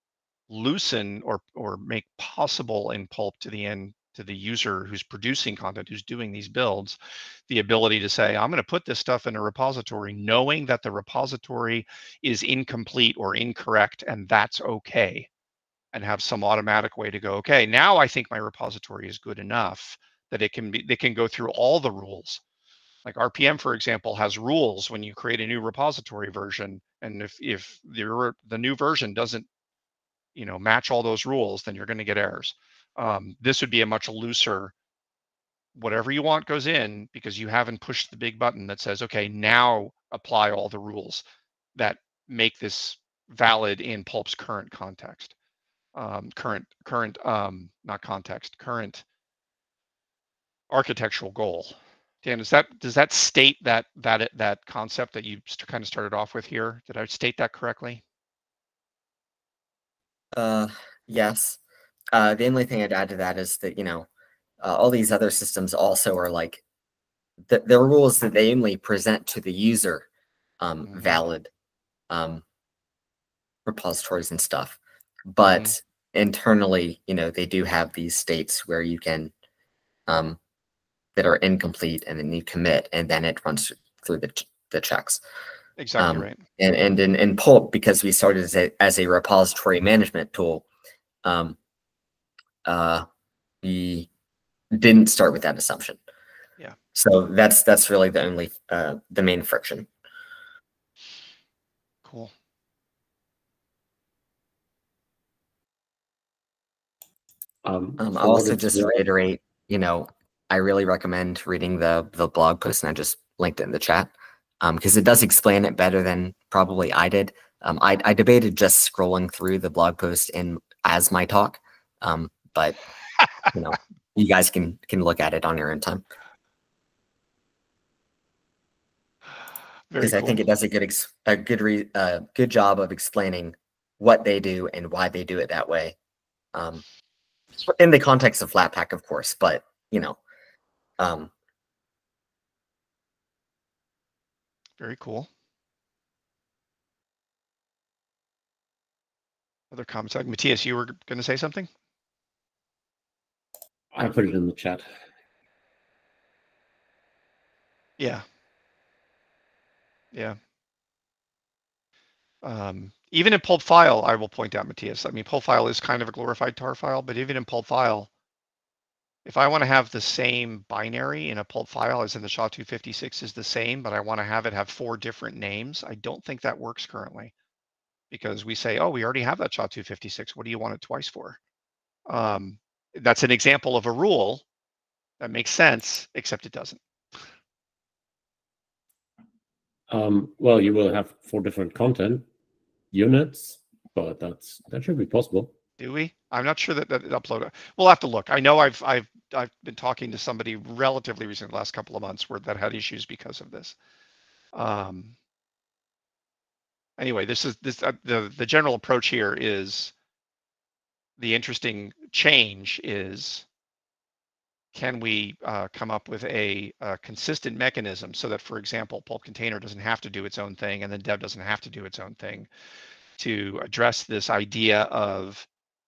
loosen or or make possible in pulp to the end to the user who's producing content who's doing these builds the ability to say i'm going to put this stuff in a repository knowing that the repository is incomplete or incorrect and that's okay and have some automatic way to go, okay, now I think my repository is good enough that it can be, they can go through all the rules. Like RPM, for example, has rules when you create a new repository version. And if, if the, the new version doesn't, you know, match all those rules, then you're going to get errors. Um, this would be a much looser, whatever you want goes in because you haven't pushed the big button that says, okay, now apply all the rules that make this valid in Pulp's current context um, current current um, not context current architectural goal. Dan, does that does that state that that that concept that you kind of started off with here? Did I state that correctly? Uh, yes. Uh, the only thing I'd add to that is that you know uh, all these other systems also are like the, the rules that they only present to the user um, mm-hmm. valid um, repositories and stuff. But mm-hmm internally, you know, they do have these states where you can um, that are incomplete, and then you commit, and then it runs through the the checks. Exactly Um, right. and and in, in Pulp because we started as a as a repository management tool, um, uh, we didn't start with that assumption. Yeah. So that's that's really the only uh, the main friction. Cool. Um, Um, I'll also just reiterate, you know, I really recommend reading the the blog post, and I just linked it in the chat because it does explain it better than probably I did. Um, I, I debated just scrolling through the blog post in as my talk, um, but you know, you guys can can look at it on your own time because I think it does a good ex- a good re- uh, good job of explaining what they do and why they do it that way. Um, in the context of Flatpak, of course, but you know, um, Very cool. Other comments? Like Matthias, you were going to say something? I put it in the chat. Yeah. Yeah. Um, even in pulp file, I will point out, Matthias. I mean, pulp file is kind of a glorified tar file, but even in pulp file, if I want to have the same binary in a pulp file as in the SHA-256 is the same, but I want to have it have four different names, I don't think that works currently. Because we say, oh, we already have that SHA-256. What do you want it twice for? Um, that's an example of a rule that makes sense, except it doesn't. Um, well, you will have four different content units, but that's that should be possible. Do we? I'm not sure that that upload. We'll have to look. I know I've I've I've been talking to somebody relatively recently, last couple of months, where that had issues because of this. Um. Anyway, this is this uh, the the general approach here is. The interesting change is. Can we uh, come up with a, a consistent mechanism so that, for example, Pulp Container doesn't have to do its own thing, and then Deb doesn't have to do its own thing, to address this idea of